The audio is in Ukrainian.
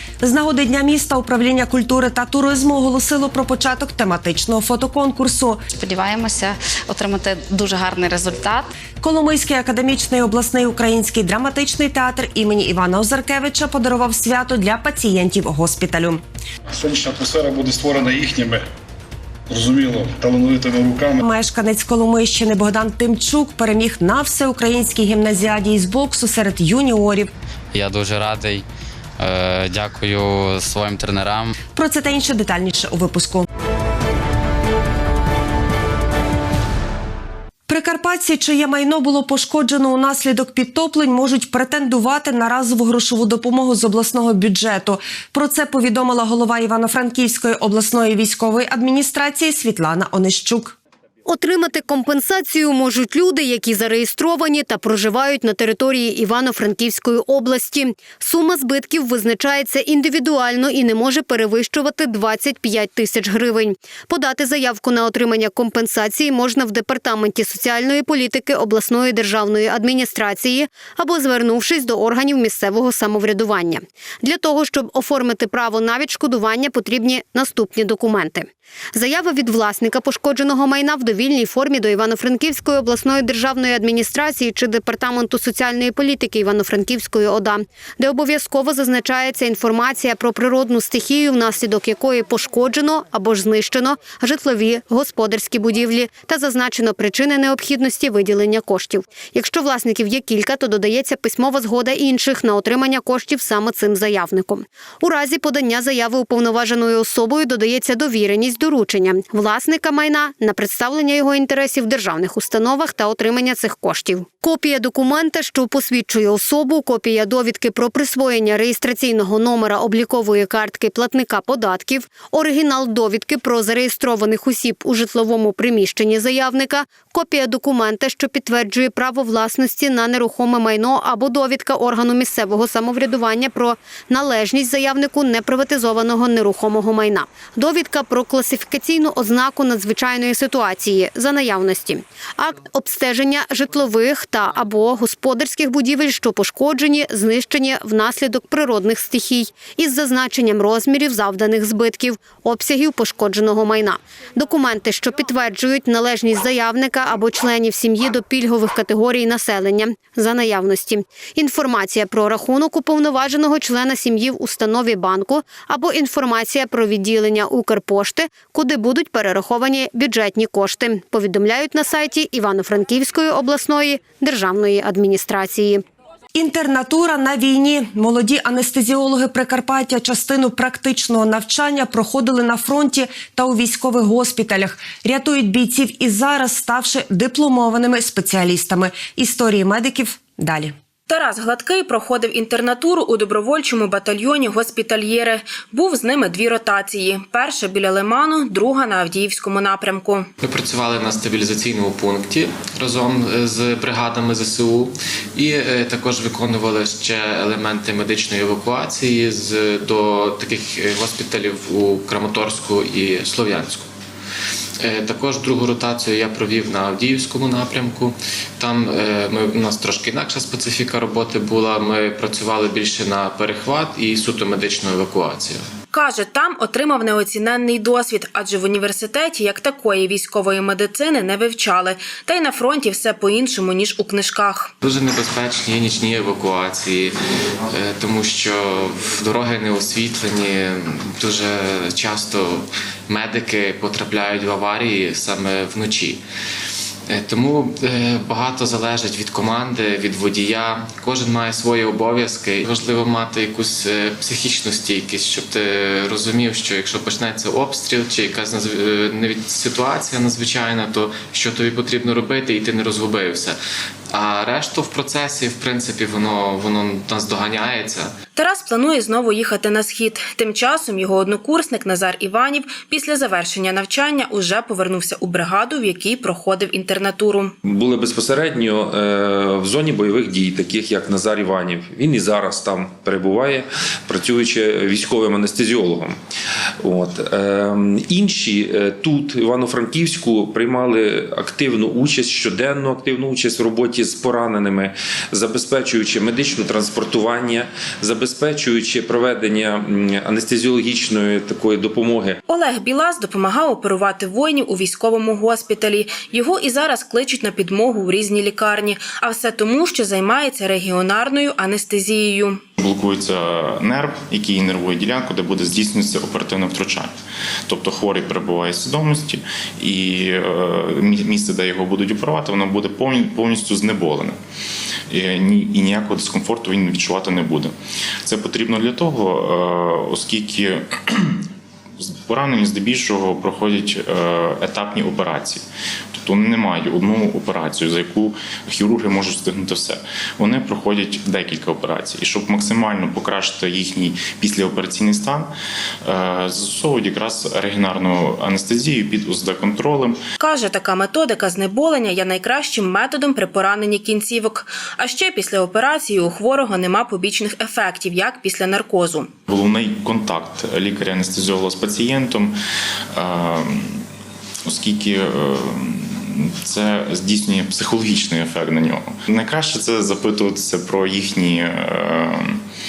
З нагоди дня міста управління культури та туризму оголосило про початок тематичного фотоконкурсу. Сподіваємося отримати дуже гарний результат. Коломийський академічний обласний український драматичний театр імені Івана Озаркевича подарував свято для пацієнтів госпіталю. Сонячна атмосфера буде створена їхніми, зрозуміло, талановитими руками. Мешканець Коломийщини Богдан Тимчук переміг на всеукраїнській гімназіаді із боксу серед юніорів. Я дуже радий. Е, Дякую своїм тренерам. Про це та інше детальніше у випуску. Прикарпатці, чиє майно було пошкоджено унаслідок підтоплень, можуть претендувати на разову грошову допомогу з обласного бюджету. Про це повідомила голова Івано-Франківської обласної військової адміністрації Світлана Онищук. Отримати компенсацію можуть люди, які зареєстровані та проживають на території Івано-Франківської області. Сума збитків визначається індивідуально і не може перевищувати 25 тисяч гривень. Подати заявку на отримання компенсації можна в департаменті соціальної політики обласної державної адміністрації або звернувшись до органів місцевого самоврядування. Для того щоб оформити право на відшкодування, потрібні наступні документи. Заява від власника пошкодженого майна в довільній формі до Івано-Франківської обласної державної адміністрації чи департаменту соціальної політики Івано-Франківської ОДА, де обов'язково зазначається інформація про природну стихію, внаслідок якої пошкоджено або ж знищено житлові господарські будівлі та зазначено причини необхідності виділення коштів. Якщо власників є кілька, то додається письмова згода інших на отримання коштів саме цим заявником. У разі подання заяви уповноваженою особою додається довіреність доручення власника майна на представлення його інтересів в державних установах та отримання цих коштів. Копія документа, що посвідчує особу, копія довідки про присвоєння реєстраційного номера облікової картки платника податків, оригінал довідки про зареєстрованих осіб у житловому приміщенні заявника, копія документа, що підтверджує право власності на нерухоме майно або довідка органу місцевого самоврядування про належність заявнику неприватизованого нерухомого майна, довідка про класифікаційну ознаку надзвичайної ситуації за наявності, акт обстеження житлових та або господарських будівель, що пошкоджені, знищені внаслідок природних стихій, із зазначенням розмірів завданих збитків, обсягів пошкодженого майна, документи, що підтверджують належність заявника або членів сім'ї до пільгових категорій населення за наявності, інформація про рахунок уповноваженого члена сім'ї в установі банку або інформація про відділення Укрпошти, куди будуть перераховані бюджетні кошти. Повідомляють на сайті Івано-Франківської обласної державної адміністрації. Інтернатура на війні. Молоді анестезіологи Прикарпаття частину практичного навчання проходили на фронті та у військових госпіталях. Рятують бійців і зараз, ставши дипломованими спеціалістами. Історії медиків далі. Тарас Гладкий проходив інтернатуру у добровольчому батальйоні госпітальєри. Був з ними дві ротації: перша біля Лиману, друга на Авдіївському напрямку. Ми працювали на стабілізаційному пункті разом е, з бригадами ЗСУ, і е, також виконували ще елементи медичної евакуації з до таких е, госпіталів у Краматорську і Слов'янську. Е, Також другу ротацію я провів на Авдіївському напрямку. Там е, ми, у нас трошки інакша специфіка роботи була. Ми працювали більше на перехват і суто медичну евакуацію. Каже, там отримав неоціненний досвід, адже в університеті як такої військової медицини не вивчали. Та й на фронті все по-іншому ніж у книжках. Дуже небезпечні нічні евакуації, е, тому що дороги не освітлені. Дуже часто медики потрапляють в аварії саме вночі. Е, Тому е, багато залежить від команди, від водія. Кожен має свої обов'язки. Важливо мати якусь е, психічну стійкість, щоб ти розумів, що якщо почнеться обстріл чи якась ситуація надзвичайна, то що тобі потрібно робити, і ти не розгубився. А решту в процесі, в принципі, воно воно нас доганяється. Тарас планує знову їхати на схід. Тим часом його однокурсник Назар Іванів після завершення навчання уже повернувся у бригаду, в якій проходив інтернатуру. були безпосередньо е, в зоні бойових дій, таких як Назар Іванів. Він і зараз там перебуває, працюючи військовим анестезіологом. От. Ем, інші е, тут, в Івано-Франківську, приймали активну участь, щоденну активну участь в роботі з пораненими, забезпечуючи медичне транспортування, забезпечуючи проведення анестезіологічної такої допомоги Олег Білас допомагав оперувати воїнів у військовому госпіталі. Його і зараз кличуть на підмогу в різні лікарні. А все тому, що займається регіонарною анестезією. Блокується нерв, який нервує ділянку, де буде здійснюватися оперативне втручання. Тобто хворий перебуває в свідомості, і е, місце, де його будуть оперувати, воно буде повністю знеболене. І ніякого дискомфорту він відчувати не буде. Це потрібно для того, е, оскільки поранені здебільшого проходять е, етапні операції. Тобто вони не мають одну операцію, за яку хірурги можуть встигнути все. Вони проходять декілька операцій. І щоб максимально покращити їхній післяопераційний стан, е, застосовують якраз регінарну анестезію під УЗД-контролем. Каже, така методика знеболення є найкращим методом при пораненні кінцівок. А ще після операції у хворого нема побічних ефектів, як після наркозу. Головний контакт лікаря-анестезіолога з пацієнтом, е, оскільки е, це здійснює психологічний ефект на нього. Найкраще це запитуватися про їхні. е,